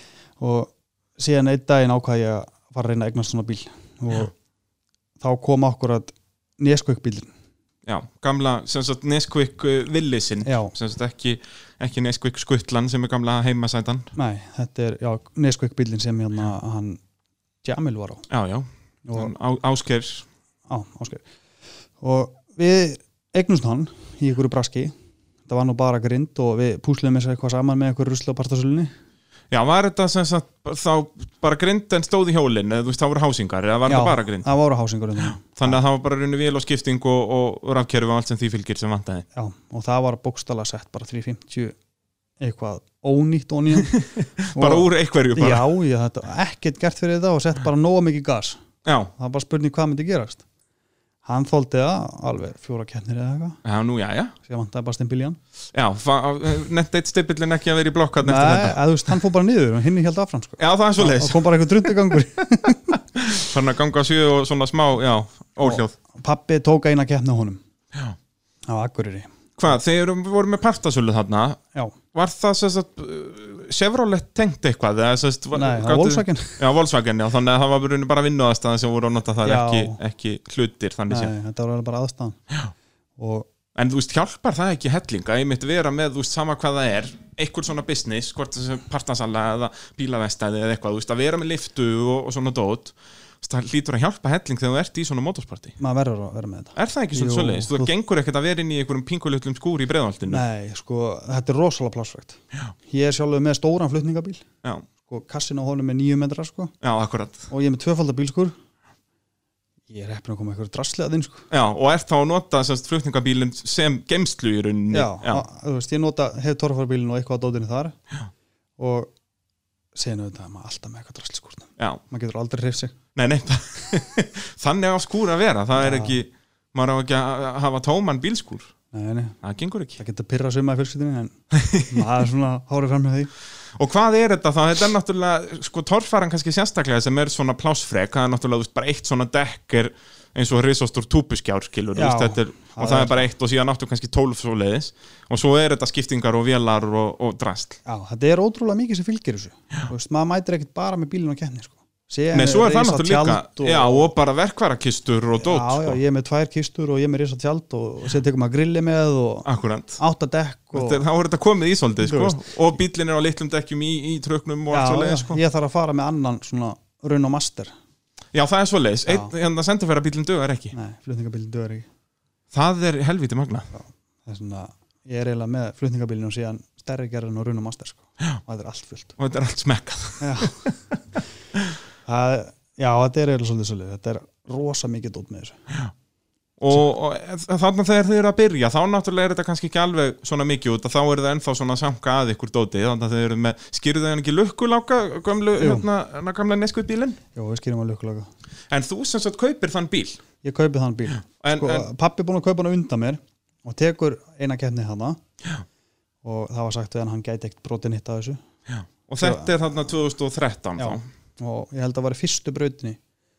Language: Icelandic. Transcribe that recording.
og síðan einn daginn ákvað ég að fara að reyna að eignast svona bíl og þá kom okkur að neskvökkbílin Já, gamla, sem sagt, Nesquik villisinn já, sem sagt, ekki, ekki Nesquik skuttlan sem er gamla heimasætan nei, þetta er já, neskvökkbílin sem hérna hann Jamil var á Já, já, og Á- Ásgeir á, áskar og við eignumst hann í ykkur braski þetta var nú bara grind og við púsluðum með sér eitthvað saman með eitthvað rusla á partasölunni Já, var þetta sem sagt þá bara grind en stóð í hjólinn eða þú veist, þá voru hásingar eða var Já, þetta bara grind það voru hásingur undan. þannig að það var bara runni vél og skipting og, og rafkerfi og allt sem því fylgir sem vantaði Já, og það var bókstala sett bara 350 eitthvað ónýtt ónýjan bara úr einhverju bara já, já, þetta var ekkert gert fyrir þetta og sett bara nóga mikið gas Já, það var bara spurning hvað myndi gerast hann þóldi það alveg fjóra keppnir eða eitthvað já nú, já, já sem vantaði bara stimbiljan Já, fa- eh, nett eitt stippillin ekki að vera í blokkarn eftir Nei, þetta að þú veist, hann fór bara niður og hinn held afram sko. Já, það er svo leis og kom bara eitthvað drundagangur Þannig að ganga á sjö og svona smá, já, óhljóð pappi tók eina keppni á honum Já. á Akureyri hvað, þegar við vorum með partasölu þarna já, var það sem sagt uh, Chevrolet tengt eitthvað eða sem sagt var- nei, það gátu- er Volkswagen Já, Volkswagen, já, þannig að það var bara, bara vinnuðastæðan sem voru að nota það er Já. ekki, ekki hlutir þannig sem nei, þetta var bara aðstæðan og En þú veist, hjálpar það ekki hellinga, ég mitt vera með, þú veist, sama hvað það er, einhver svona business, hvort það sem partansala eða bílavestæði eða eitthvað, þú veist, að vera með liftu og, og svona dót, þú veist, það lítur að hjálpa helling þegar þú ert í svona motorsporti. maður verður að vera með þetta Er það ekki svona Jú, svoleiðis? Þú þú- gengur ekkert að vera inn í einhverjum pingulitlum skúr í breðvaltinu. nei, sko, þetta er rosalega plássvægt ég er sjálfur með stóran flutningabíl Já, sko, kassin á honum er nýju metrar sko, já, akkurat. og ég er með tvöfaldabílskur ég er heppin að koma eitthvað drasli að þinn sko. Já, og ert þá að nota semst flutningabílinn sem gemslu í rauninni. já, að- þú veist, ég nota hef torfarbílinn og eitthvað á dótinu þar já. og segja nöðu þetta maður alltaf með eitthvað drasli skúrna já. maður getur aldrei hreif sig Nei, nei, þannig á skúr að vera, það er Já. ekki, maður á ekki að hafa tóman bílskúr, nei, nei, það gengur ekki. það getur pyrra suma í fjölskyldinu um en maður er svona hárið fram með því Og hvað er þetta þá? Þetta er náttúrulega, sko, torfaran kannski sérstaklega sem er svona plásfrek, það er náttúrulega, þú veist, bara eitt svona dekk er eins og risastór túpuskjár, skilur, þú Já, veist, þetta er, og það það er er- bara eitt og síðan áttu kannski tólf svo leiðis og svo er þetta skiptingar og vélar og, og drastl. já, þetta er ótrúlega mikið sem fylgir þessu Þú veist, maður mætir ekkert bara með bílinn á keppni sko. Sé Nei, með svo er það risa náttúrulega líka, tjald og- já, og bara verkvarakistur og dót, já, já, sko, ég er með tvær kistur og ég er með risa tjald og, og sér tekum maður grilli með og akkurant. átta dekk og, Þetta er- Þá er þetta komið í svolítið, Sko- Þú sko, og bílinn er á litlum dekkjum í, í tröknum og allt svo leiðis, sko. ég þarf að fara með annan svona raun og master Já, það er svo leiðis, einn, hérna, sendafæra bílinn dögar ekki. nei, flutningabílinn dör ekki Það er helviti magnað. það er svona, ég er eiginlega með flutningabílinn og síðan stærri gerðin og raun og master sko. og þetta er allt fullt og þetta er allt smekkað. já, það, já þetta er eiginlega svolítið svolítið þetta er rosa mikið dót með þessu og, og þannig þegar þið eru að byrja þá náttúrulega er þetta kannski ekki alveg svona mikið út að þá eru það ennþá svona að samka að ykkur dóti þannig að þið eru með, skýrðu þau ekki lukkuláka gömlu, Jú. hérna, hérna gamla neskutbílin já, við skýrum að lukkulega en þú sem sagt kaupir þann bíl ég kaupi þann bíl en, sko, en, pappi búin að kaupa hann undan mér og tekur eina keppni hana og það var sagt við hann hann gæti ekkert brotin hitt af þessu og þetta er þarna 2013 já. þá og ég held að það var í fyrstu brautinni